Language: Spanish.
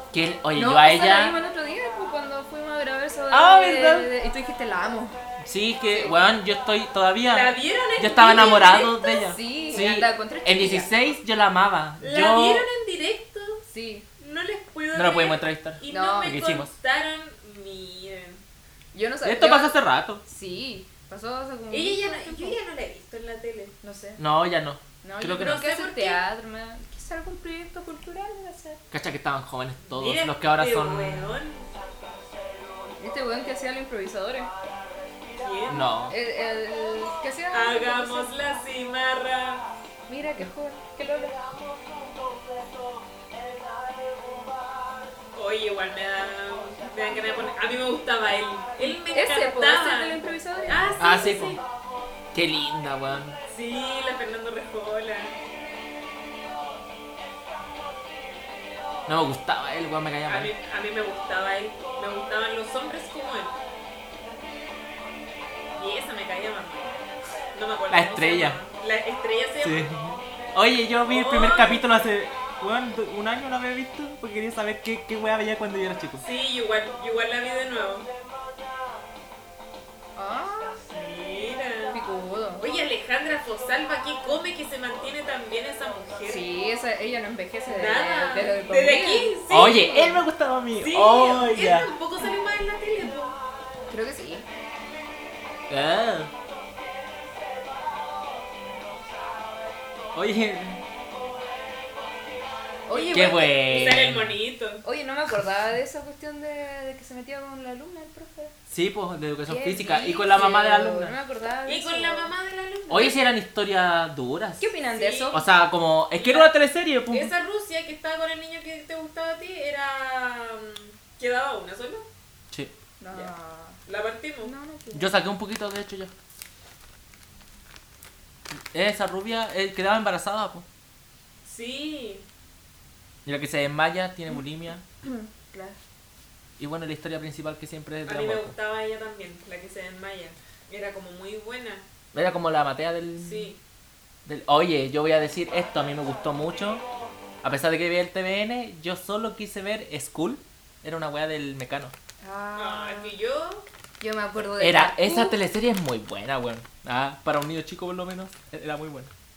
¿Quién? Oye, No, yo a esa la ella. vimos el otro día, pues, cuando fuimos a grabar eso. de- Ah, de- ¿verdad? de- y tú dijiste, la amo. Sí, que, weón, yo estoy ¿La todavía. vieron en Yo estaba directo? enamorado de ella. Sí, anda, contra En chiquilla. 16 yo la amaba. ¿La yo. vieron en directo? Sí. No les puedo No la creer. podemos entrevistar. Y No. no, Porque me hicimos. contaron. Miren. Yo no sabía. Esto yo- pasó hace rato. Sí, pasó hace como. Ella ya no, yo ya no la he visto en la tele. No sé. No, ya no. No, Creo yo que creo no. que No sé hace por qué. teatro, man. Quizá algún proyecto cultural, no sé. Cacha que estaban jóvenes todos. Mira los que ahora este son. weón. Este weón que hacía los improvisadores. ¿Quién? No. El, el que hacía. Hagamos la cimarra. Mira, qué joven, qué lolo. Oye, igual me da. Me dan ganas de poner. A mí me gustaba él. Él me Ese, pues, ese encantaba. de los improvisadores. ah, sí. Ah, sí, sí, po. Qué linda, weón. Sí, la Fernando Rejola. No me gustaba él, weón, me caía A mí, mal. a mí me gustaba él. Me gustaban los hombres como él. Y esa me caía mal. No me acuerdo. La cómo se estrella. llamaba. La estrella se Sí. llama. Oye, yo vi el primer Oh. capítulo hace. Weón, do- un año no había visto porque quería saber qué, qué weá veía cuando yo era chico. Sí, yo igual, yo igual la vi de nuevo. Ah, Mira. picudo. Oye, Alejandra Fosalva, ¿qué come que se mantiene tan bien esa mujer? Sí, esa, ella no envejece de, Nada. de lo de comida. Desde aquí, sí. Oye, él me gustaba a mí. Sí, oh, él ya. tampoco salió más en la tele. po. Creo que sí. Ah. Oye, Oye, qué weón, Y sale el bueno. monito. Oye, no me acordaba de esa cuestión de, de que se metía con la alumna el profe. Sí, pues, de educación Qué física. Y brillo, con la mamá de la No me alumna. acordaba de Y eso. con la mamá de la alumna. Oye, si eran historias duras. ¿Qué opinan de Sí. eso? O sea, como. Es que era una teleserie, pum. Esa Rusia que estaba con el niño que te gustaba a ti era. mm, ¿Quedaba una sola? Sí. No, La partimos. no, no. Yo saqué un poquito, de hecho, ya. Esa rubia eh, quedaba embarazada, pues. Sí. Y la que se desmaya, tiene bulimia. Claro. Y bueno, la historia principal que siempre es A de mí me amor. gustaba ella también, la que se desmaya. Era como muy buena. Era como la matea del, Sí. del- Oye, yo voy a decir esto, a mí me gustó mucho. A pesar de que vi el TVN, yo solo quise ver School. Era una wea del mecano. Ah, Ah, que yo. yo me acuerdo de Era, Taku. esa teleserie es muy buena, weón. Ah, para un niño chico por lo menos, era muy buena.